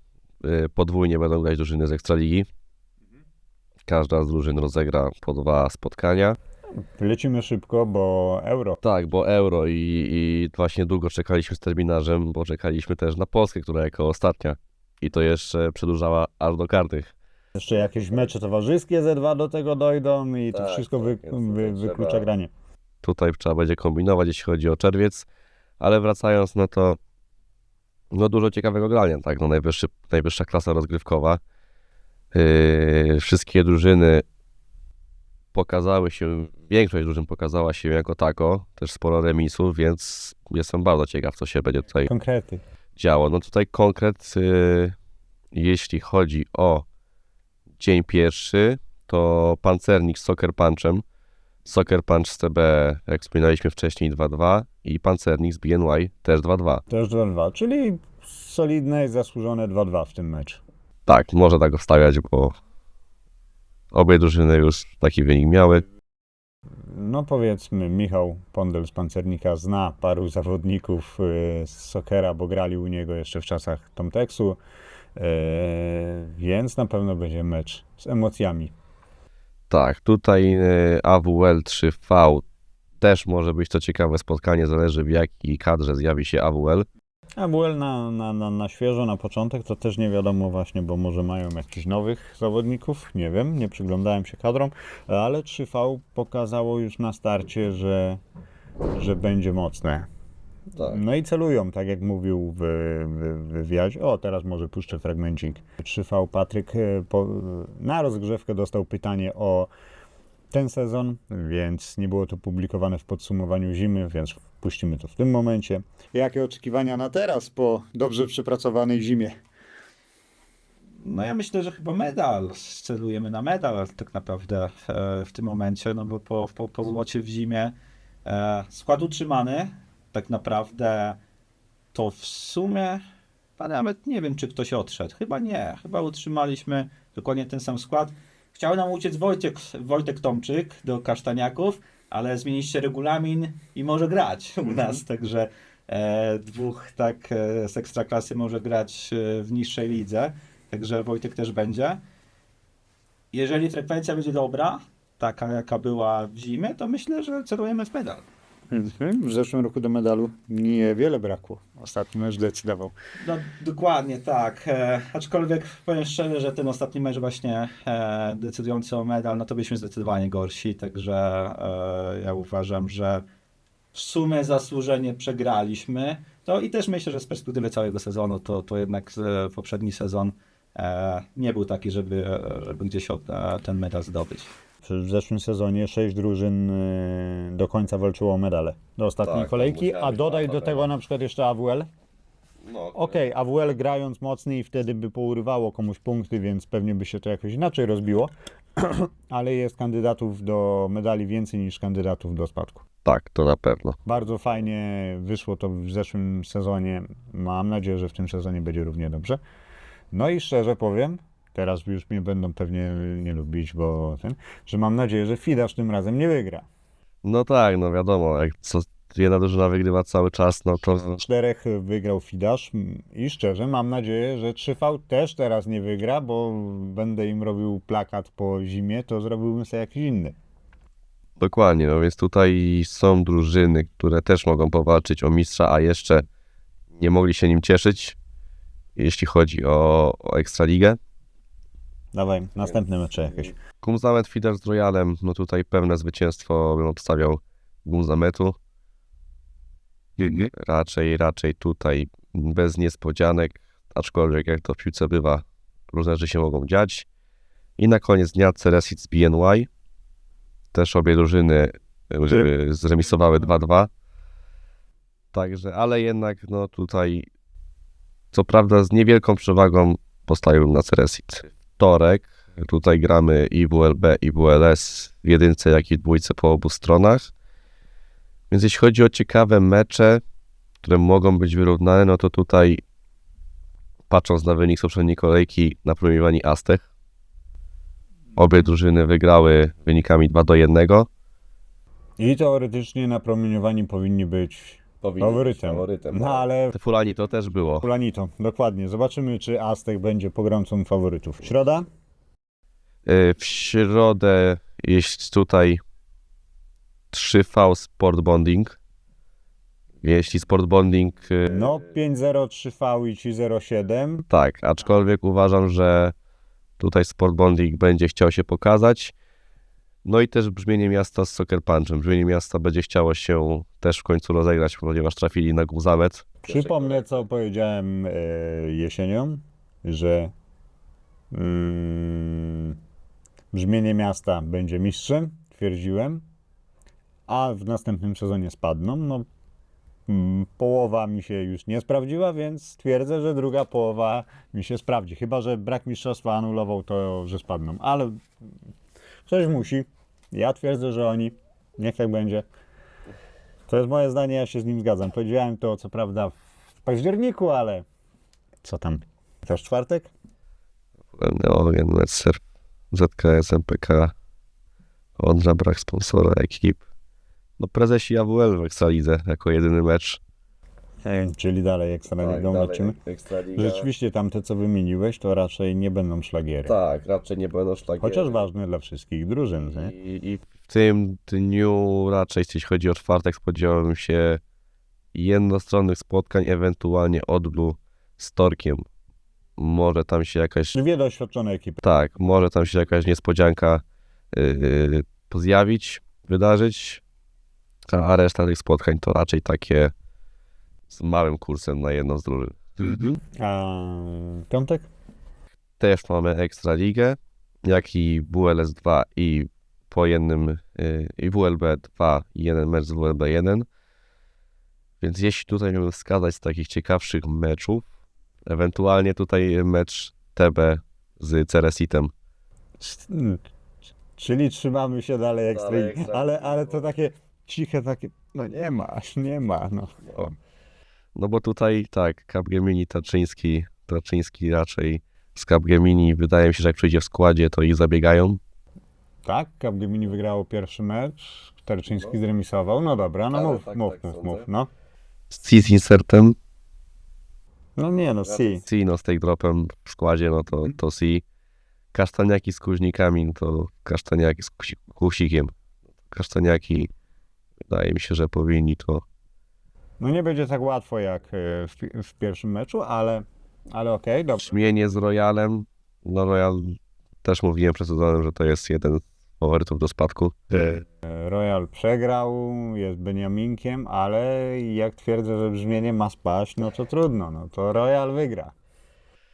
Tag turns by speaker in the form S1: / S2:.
S1: y, podwójnie będą grać drużyny z Ekstraligi. Każda z drużyn rozegra po dwa spotkania.
S2: Lecimy szybko, bo euro.
S1: Tak, bo euro i, i właśnie długo czekaliśmy z terminarzem, bo czekaliśmy też na Polskę, która jako ostatnia. I to jeszcze przedłużała aż do karnych.
S2: Jeszcze jakieś mecze towarzyskie ze dwa do tego dojdą i to
S1: Tak,
S2: wszystko
S1: tak,
S2: wy, wy,
S1: trzeba-
S2: wyklucza granie.
S1: Tutaj trzeba będzie kombinować, jeśli chodzi o czerwiec, ale wracając, no to no dużo ciekawego grania, tak, no najwyższy, najwyższa klasa rozgrywkowa. Yy, wszystkie drużyny pokazały się, większość drużyn pokazała się jako tako, też sporo remisów, więc jestem bardzo ciekaw, co się będzie tutaj
S2: Konkrety.
S1: działo. No tutaj konkret, yy, jeśli chodzi o dzień pierwszy, to pancernik z Soccer Punchem. Soccer Punch z CB, jak wspominaliśmy wcześniej, 2-2 i pancernik z BNY też 2-2.
S2: Też 2-2, czyli solidne i zasłużone 2-2 w tym meczu.
S1: Tak, można tak obstawiać, bo obie drużyny już taki wynik miały.
S2: No powiedzmy, Michał Pondel z Pancernika zna paru zawodników y, z Sokera, bo grali u niego jeszcze w czasach Tomteksu, y, więc na pewno będzie mecz z emocjami.
S1: Tak, tutaj y, AWL 3V też może być to ciekawe spotkanie, zależy w jakiej kadrze zjawi się AWL.
S2: AWL na, na, na, na świeżo, na początek, to też nie wiadomo właśnie, bo może mają jakichś nowych zawodników, nie wiem, nie przyglądałem się kadrom, ale 3V pokazało już na starcie, że, że będzie mocne.
S1: Tak.
S2: No i celują, tak jak mówił w, wywiadzie. O, teraz może puszczę fragmencik. 3V Patryk e, po, na rozgrzewkę dostał pytanie o ten sezon, więc nie było to publikowane w podsumowaniu zimy, więc puścimy to w tym momencie. Jakie oczekiwania na teraz po dobrze przepracowanej zimie?
S3: No ja myślę, że chyba medal. Celujemy na medal tak naprawdę e, w tym momencie, no bo po, po, po złocie w zimie e, skład utrzymany. Tak naprawdę to w sumie a nawet nie wiem, czy ktoś odszedł. Chyba nie. Chyba utrzymaliśmy dokładnie ten sam skład. Chciał nam uciec Wojtek, Wojtek Tomczyk do Kasztaniaków, ale zmieniliście regulamin i może grać u nas, także e, dwóch tak e, z ekstraklasy może grać e, w niższej lidze. Także Wojtek też będzie. Jeżeli frekwencja będzie dobra, taka jaka była w zimie, to myślę, że celujemy w medal.
S2: W zeszłym roku do medalu niewiele brakło. Ostatni mecz decydował.
S3: No dokładnie tak. E, aczkolwiek powiem szczerze, że ten ostatni mecz właśnie e, decydujący o medal, no to byliśmy zdecydowanie gorsi, także e, ja uważam, że w sumie zasłużenie przegraliśmy. No i też myślę, że z perspektywy całego sezonu, to, to jednak e, poprzedni sezon e, nie był taki, żeby, e, żeby gdzieś o, e, ten medal zdobyć.
S2: W zeszłym sezonie sześć drużyn y, do końca walczyło o medale. Do ostatniej
S1: Tak,
S2: kolejki,
S1: musiała
S2: a
S1: być
S2: dodaj
S1: walka
S2: do tego na przykład jeszcze AWL.
S1: No,
S2: Okej, AWL grając mocniej wtedy by pourywało komuś punkty, więc pewnie by się to jakoś inaczej rozbiło. Ale jest kandydatów do medali więcej niż kandydatów do spadku.
S1: Tak, to na pewno.
S2: Bardzo fajnie wyszło to w zeszłym sezonie. Mam nadzieję, że w tym sezonie będzie równie dobrze. No i szczerze powiem, teraz już mnie będą pewnie nie lubić, bo ten, że mam nadzieję, że Fidasz tym razem nie wygra.
S1: No tak, no wiadomo, jak co, jedna drużyna wygrywa cały czas, no to
S2: czterech wygrał Fidasz i szczerze mam nadzieję, że 3V też teraz nie wygra, bo będę im robił plakat po zimie, to zrobiłbym sobie jakiś inny.
S1: Dokładnie, no więc tutaj są drużyny, które też mogą powalczyć o mistrza, a jeszcze nie mogli się nim cieszyć, jeśli chodzi o, o Ekstraligę.
S2: Dawaj, następne mecze jakieś.
S1: Gumzamet Fider z Royalem, no tutaj pewne zwycięstwo bym obstawiał Gumzametu. Raczej, raczej tutaj bez niespodzianek, aczkolwiek jak to w piłce bywa, różne rzeczy się mogą dziać. I na koniec dnia Ceresit z BNY. Też obie drużyny e, zremisowały 2-2. Także, ale jednak no tutaj co prawda z niewielką przewagą postawił na Ceresit. Wtorek, tutaj gramy i WLB i WLS w jedynce, jak i dwójce po obu stronach. Więc jeśli chodzi o ciekawe mecze, które mogą być wyrównane, no to tutaj patrząc na wynik z poprzedniej kolejki napromieniowani Aztech, obie drużyny wygrały wynikami 2 do 1.
S2: I teoretycznie napromieniowani powinni być faworytem. No ale
S1: Fulani to też było.
S2: Fulanito, dokładnie. Zobaczymy, czy Aztek będzie pogromcą faworytów. Środa?
S1: Y, W środę jest tutaj 3V Sport Bonding. Jeśli Sport Bonding. y,
S2: No, 5-0, 3V i ci 0,7.
S1: Tak, aczkolwiek uważam, że tutaj Sport Bonding będzie chciał się pokazać. No i też brzmienie miasta z Soccer Punchem. Brzmienie miasta będzie chciało się też w końcu rozegrać, ponieważ trafili na Guzamet.
S2: Przypomnę, co powiedziałem e, jesienią, że mm, brzmienie miasta będzie mistrzem, twierdziłem, a w następnym sezonie spadną. No, mm, połowa mi się już nie sprawdziła, więc twierdzę, że druga połowa mi się sprawdzi. Chyba, że brak mistrzostwa anulował to, że spadną, ale ktoś musi. Ja twierdzę, że oni. Niech tak będzie. To jest moje zdanie, ja się z nim zgadzam. Powiedziałem to co prawda w październiku, ale co tam? Już czwartek?
S1: Neogen, Metzer, ZKS, MPK, Odra, brak sponsora, ekip. No prezesi AWL w Ekstralidze jako jedyny mecz.
S2: Czyli dalej Ekstraligą lecimy.
S1: Ekstraliga.
S2: Rzeczywiście tamte, co wymieniłeś, to raczej nie będą szlagiery.
S1: Tak, raczej nie będą szlagiery.
S2: Chociaż ważne dla wszystkich drużyn, nie?
S1: I, I w tym dniu raczej, jeśli chodzi o czwartek, spodziewałem się jednostronnych spotkań, ewentualnie odblu z Torkiem. Może tam się jakaś,
S2: Dwie doświadczone ekipy.
S1: tak, może tam się jakaś niespodzianka yy, zjawić, wydarzyć, a reszta tych spotkań to raczej takie z małym kursem na jedną z drużyn.
S2: A piątek?
S1: Też mamy Ekstraligę, jak i WLS 2 i po jednym y, i WLB 2 i jeden mecz z WLB 1. Więc jeśli tutaj miałbym wskazać z takich ciekawszych meczów, ewentualnie tutaj mecz TB z Ceresitem.
S2: Mm, Czyli trzymamy się dalej. Ekstraligi, Ale, ale to takie ciche, takie, no nie ma, nie ma, no.
S1: No bo tutaj tak, Capgemini, Tarczyński, Tarczyński raczej z Capgemini wydaje mi się, że jak przyjdzie w składzie, to ich zabiegają.
S2: Tak, Capgemini wygrało pierwszy mecz, Terczyński zremisował, no dobra, no
S1: Ale
S2: mów,
S1: tak,
S2: mów,
S1: tak
S2: mów,
S1: sądzę.
S2: mów, no.
S1: Z C z Insertem,
S2: No nie no, si.
S1: C no z take dropem w składzie, no to, to C. Kasztaniaki z kuźnikami, no to kasztaniaki z kusi- kusikiem. Kasztaniaki wydaje mi się, że powinni to.
S2: No nie będzie tak łatwo jak e, w, w pierwszym meczu, ale, ale okej, dobrze.
S1: Brzmienie z Royalem. No Royal też mówiłem przed sezonem, że to jest jeden z faworytów do spadku.
S2: E, Royal przegrał, jest Beniaminkiem, ale jak twierdzę, że brzmienie ma spaść, no to trudno, no to Royal wygra.